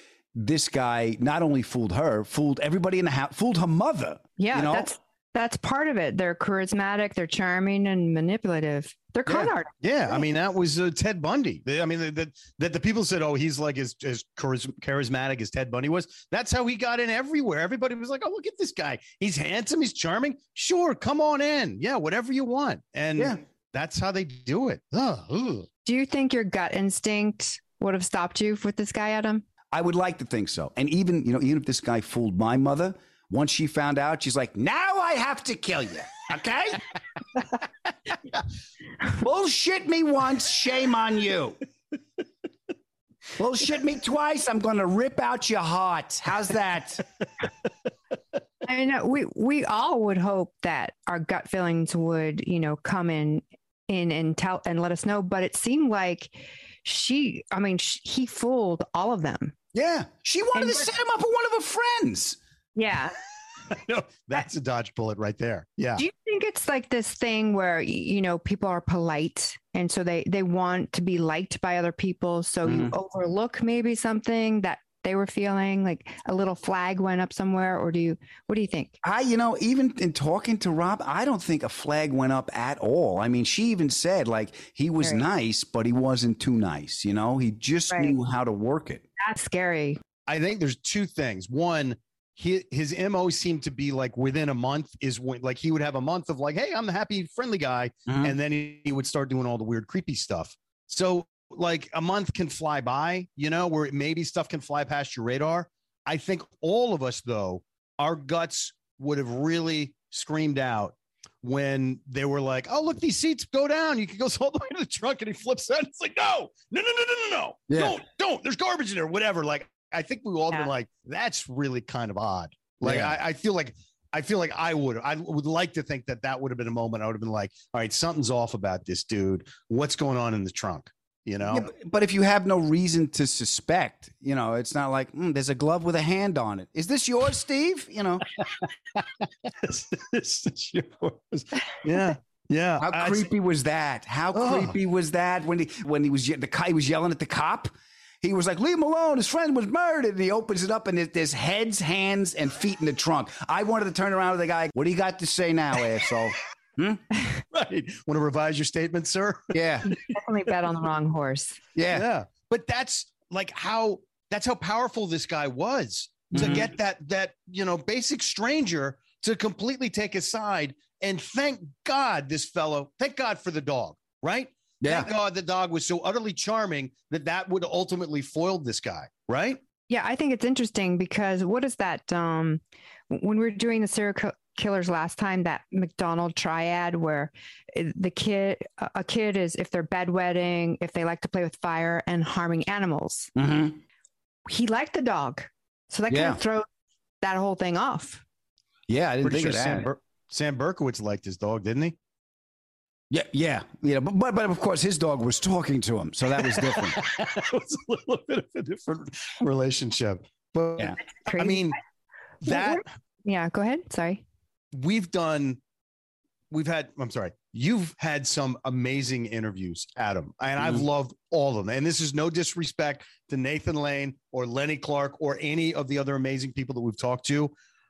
this guy not only fooled her, fooled everybody in the house, fooled her mother. Yeah, you know? that's that's part of it. They're charismatic, they're charming and manipulative. They're con Yeah. artists. Yeah, I mean that was uh, Ted Bundy. They- I mean that that that the people said, "Oh, he's like as as charismatic as Ted Bundy was." That's how he got in everywhere. Everybody was like, "Oh, look at this guy. He's handsome. He's charming. Sure, come on in. Yeah, whatever you want." And Yeah. that's how they do it. Ugh, ugh. Do you think your gut instinct would have stopped you with this guy, Adam? I would like to think so. And even, you know, even if this guy fooled my mother, once she found out, she's like, now I have to kill you. Okay? Bullshit me once, shame on you. Bullshit me twice, I'm going to rip out your heart. How's that? I mean, uh, we we all would hope that our gut feelings would, you know, come in in and tell and let us know. But it seemed like she, I mean, sh he fooled all of them. Yeah. She wanted And to set him up with one of her friends. Yeah. no, that's a dodge bullet right there. Yeah. Do you think it's like this thing where you know people are polite and so they they want to be liked by other people, so you Mhm. overlook maybe something that they were feeling like a little flag went up somewhere, or do you? What do you think? I, you know, even in talking to Rob, I don't think a flag went up at all. I mean, she even said like he was Right. nice, but he wasn't too nice. You know, he just Right. knew how to work it. That's scary. I think there's two things. One, his, his mo seemed to be like within a month is when like he would have a month of like, hey, I'm the happy, friendly guy, Mhm. and then he, he would start doing all the weird, creepy stuff. So like a month can fly by, you know, where maybe stuff can fly past your radar. I think all of us though, our guts would have really screamed out when they were like, "Oh, look, these seats go down. You can go all the way to the trunk." And he flips out. It's like, "No, no, no, no, no, no, no! Yeah. Don't, don't! There's garbage in there. Whatever." Like, I think we all Yeah. been like, "That's really kind of odd." Like, Yeah. I, I feel like. I feel like I would. I would like to think that that would have been a moment. I would have been like, "All right, something's off about this dude. What's going on in the trunk?" You know? Yeah, but, but if you have no reason to suspect, you know, it's not like "Hmm, there's a glove with a hand on it. Is this yours, Steve? You know, This is yours. yeah. Yeah. How I- creepy was that? How Ugh. creepy was that when he when he was the guy was yelling at the cop? He was like, "Leave him alone. His friend was murdered." And he opens it up, and there- there's heads, hands, and feet in the trunk. I wanted to turn around to the guy. What do you got to say now, asshole? Right. Want to revise your statement, sir? Yeah, Definitely bet on the wrong horse. yeah, Yeah. But that's like how that's how powerful this guy was to Mhm. get that that you know basic stranger to completely take his side. And thank God this fellow, thank God for the dog, right? Yeah. Thank God the dog was so utterly charming that that would ultimately foiled this guy, right? Yeah, I think it's interesting because what is that? Um, when we are doing the serial ki- killers last time, that McDonald triad where the kid, a a kid is if they're bedwetting, if they like to play with fire and harming animals. hmm He liked the dog, so that Yeah. kind of throws that whole thing off. Yeah, I didn't Pretty think sure of that. Sam, Ber- Sam Berkowitz liked his dog, didn't he? Yeah, yeah, yeah. But, but but of course, his dog was talking to him, so that was different. it was a little bit of a different relationship. But Yeah. I mean, that Yeah, go ahead. Sorry. we've done we've had i'm sorry you've had some amazing interviews adam and i've Mhm. loved all of them and this is no disrespect to nathan lane or lenny clarke or any of the other amazing people that we've talked to